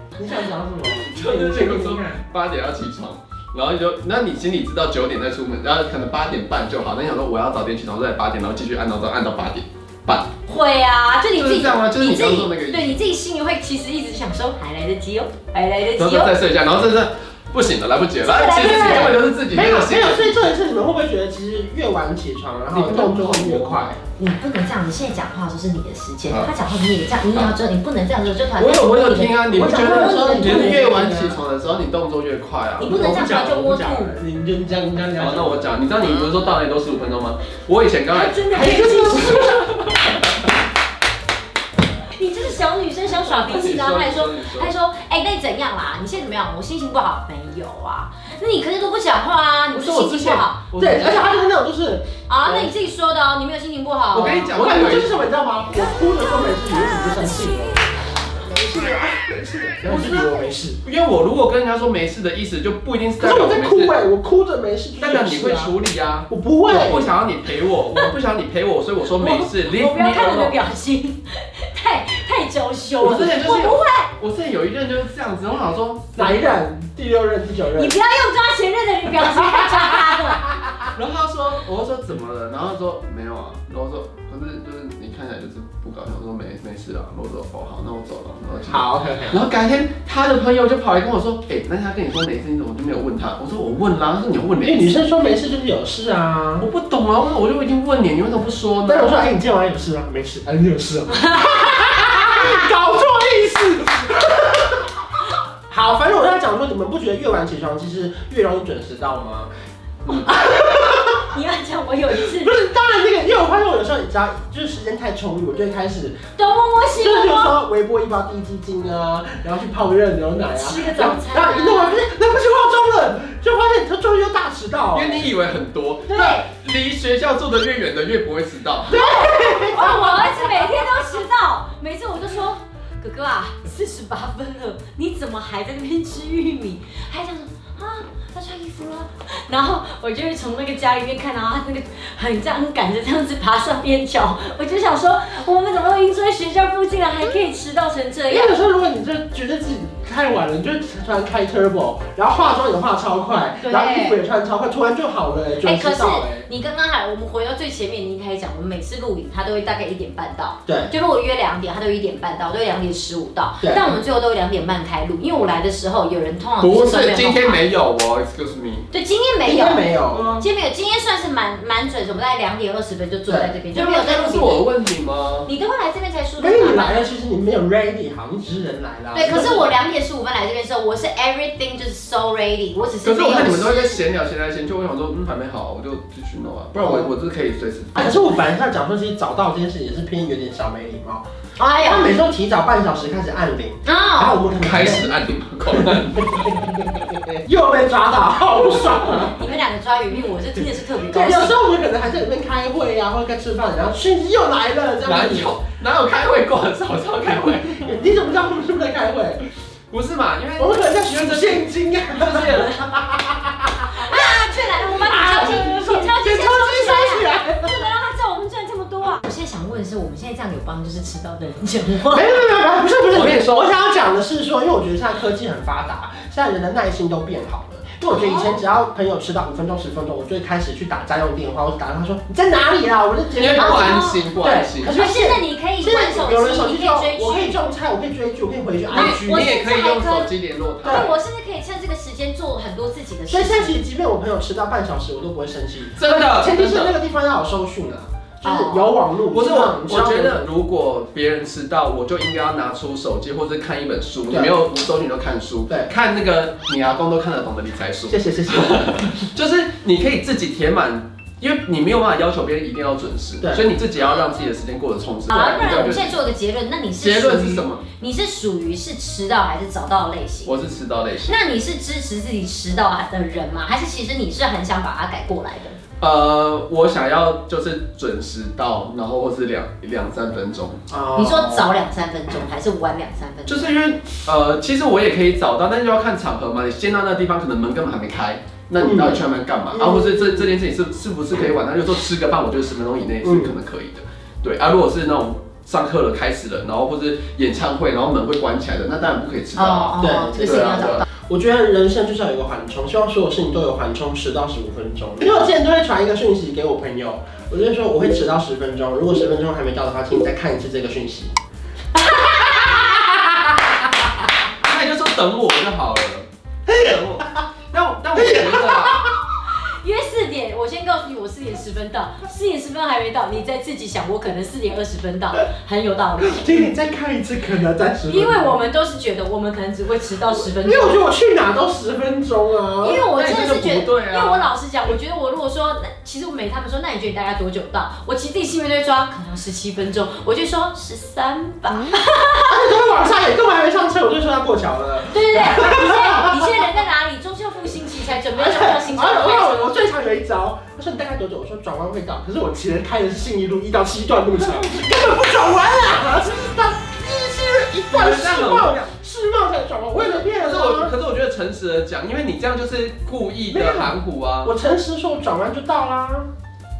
你想讲什么？就是这个时候八点要起床，然后你就，那你心里知道九点再出门，然后可能八点半就好。那你想说我要早点起床，我再八点，然后继续按到按到八点半。会啊，就你就自是己，这样啊就是你自刚己刚说那个意思对你自己心里会其实一直想说还来得及哦，还来得然及后再哦。睡一下，然后真的是不行了，来不及了。其实你根本就是自己没有心没理有，所以重点是你们会不会觉得，其实越晚起床，然后动作会越快？你不能这样，你现在讲话的时候是你的时间啊，他讲话你也这样，你也要这样，你不能这样子就突然。我有我有听啊，你不觉得说你你不能越晚起床的时候，你动作越快啊你？不能这样突然就摸肚。你你就这样这样好，那我讲，你知道你不是说到那里都十五分钟吗？我以前刚来真的还可以是进去。 你这个小女生想耍脾气，然后还说还说，哎、那你怎样啦？你现在怎么样？我心情不好，没有啊。那你可是都不讲话啊，你不是心情不好对，而且他就是那种就是，啊？那你自己说的哦，你没有心情不好、哦。我跟你讲我感觉就是什么，你知道吗？我哭的时候没事，你为什么就生气了？没事，没事，然后就以为我没事。因为我如果跟人家说没事的意思，就不一定是可代是表我我在没哭事，哎，我哭着没事，代表你会，处理啊。我不会。我不想要你陪我，我不想要你陪我，所以我说没事。我不要看我的 alone 表情， 太太娇羞我了。之前就是我不会，我之前有一任就是这样子，我想说，哪一任？第六任、第九你任？不要用抓前任的表情来抓他的。然后他说，我就说怎么了？然后他说没有啊，然后我说可是就是你看起来就是不高兴，我说没没事啊，然后我说哦好，那我走了，然后就。好，OK OK。然后改天他的朋友就跑来跟我说，哎、那他跟你说没事，你怎么就没有问他？我说我问啦，他说你要问哎因为哎女你，生说没事就是有事啊。我不懂啊，我就已经问你，你为什么不 说呢？但是我说，哎、你今天晚上有事吗？没事。哎、你有事啊？ 搞错意思。 好，反正我在讲说，你们不觉得越晚起床其实越容易准时到吗？你要讲我有一次不是，当然那个，因为我发现我有时候你知道，就是时间太充裕，我就会开始，东摸摸就西是摸比如摸。说微波一包低鸡精啊，然后去泡个热牛奶啊，吃个早餐啊然后一弄完发现来不及化妆了，就发现你终于又大迟到了因。为你以为很多，对那离学校住的越远的越不会迟到。我我儿子每天都迟到，每次我就说，哥哥啊，四十八分了，你怎么还在那边吃玉米？还想说啊，要穿衣服了。然后我就会从那个家里面看到他那个很这样很赶着这样子爬上边桥，我就想说，我们怎么都已经住在学校附近了，还可以迟到成这因样为？有时候如果你就觉得自己太晚了，你就突然开 turbo，然后化妆也化超快，对然后衣服也穿超快，突然就好了、哎、准可时是到哎、你刚刚还我们回到最前面，你一开始讲，我们每次录影他都会大概一点半到。对，就如果约两点，他都一点半到，都两点十五到对。但我们最后都有两点半开录，因为我来的时候有人通常不都没是，有今天办法，没有哦，excuse me。对，今天没应有嗯该，没有。今天没有，今天算是蛮蛮准时，我们大概两点二十分就坐在这边，就没有在那录是影。我的问题吗？你都会来这边才梳因头为你发来吗？了，其实你没有 ready 好，你只是人来了。对，可是我两点十五分来这边的时候，我是 everything 就是 so ready，我只是可是没我看你有们都会在时。闲聊闲来闲去，我想说，嗯，还没好，我就继续弄啊，不然我我就是可以随时。啊。可是我本来是要讲说，其实早到这件事也是偏有点小没礼貌。哎他呀，每次都提早半小时开始按铃，然啊！后我们可能开始按你门口， 又被抓到，好不爽 啊！你们两个抓鱼命，我就听的是特别高对，兴有。时候我们可能还在里面开会啊，或者在吃饭，然后讯息又来了，这 哪样子。有哪有开会过早上开会？你怎么知道我们是不是在开会？不是嘛？因为我们可能在因为数这现金啊。就是啊，却来了，我把你啊超级，你超级给先超收级起来收起来！不能让他叫我们赚这么多啊！我现在想问的是，我们现在这样有帮就是迟到的人讲话没有没有没有，不是不是，我跟你说，我想要讲的是说，因为我觉得现在科技很发达，现在人的耐心都变好了。因为我觉得以前只要朋友迟到五分钟十分钟，我就会开始去打家用电话，我就打电话说你在哪里啊？我就直因为接不打。安心，不安心对可。是可是啊现在你可以玩手有人机，手你机说可以追我可以剧。种菜，我可以追剧，我可以回去那 IG。我你也可以用手机联络对他。我甚至可以趁这个时间做很多自己的所以事现在情。其实即便我朋友迟到半小时，我都不会生气。真的前提是真的那个地方要有收讯啊，就是有网络。不是知道我，你知道我觉得如果别人迟到，我就应该要拿出手机或者看一本书。你对没有无收你都看书，对看那个你阿公都看得懂的理财书，谢谢谢谢。就是你可以自己填满，因为你没有办法要求别人一定要准时，对所以你自己要让自己的时间过得充实。好了，不然我们你现在做一个结论，那你是结论是属于什么？你是属于是迟到还是早到的类型？我是迟到类型。那你是支持自己迟到的人吗？还是其实你是很想把它改过来的？呃，我想要就是准时到，然后或是两两三分钟，哦你说早两三分钟还是晚两三分钟？就是因为呃，其实我也可以早到，但是就要看场合嘛。你先到那地方，可能门根本还没开，那你到底去那边干嘛？嗯啊，或是这这件事情是是不是可以晚？他就说吃个饭，我觉得十分钟以内是嗯可能可以的。对啊，如果是那种上课了开始了，然后或者演唱会，然后门会关起来的，那当然不可以迟哦到啊。对这个事情要找到。我觉得人生就是要有一个缓冲，希望所有事情都有缓冲，十到十五分钟。因为我之前都会传一个讯息给我朋友，我就会说我会迟到十分钟，如果十分钟还没到的话，请你再看一次这个讯息。那你就说等我就好了，等我。那我那我觉得啊，因为四点，我先告诉你，我四点十分到，四点十分还没到，你再自己想，我可能四点二十分到，很 有道理。请你再看一次，可能在十分钟因为我们都是觉得我们可能只会迟到十分因钟为，我觉得我去哪都十分钟啊。因为我真的是觉那你这个不对得，啊因为我老实讲，我觉得我如果说，那其实我每他们说，那你觉得你大概多久到？我其实自己心里面就会抓，可能十七分钟，我就说十三 吧。而且都会往上演，根本还没上车，我就说要过桥了。对对对，你现在你现在人在哪里？中孝复兴期才准备中孝 新城而且的哎我我最常有一招，他说你大概多久？我说转弯会到，可是我骑人开的是信义路一到七段路程，根本不转弯啊！ 他一是一段世贸两世贸才转弯，我也没骗可人是我啊！可是我觉得诚实的讲，因为你这样就是故意的含糊啊。我诚实说，我转弯就到啦。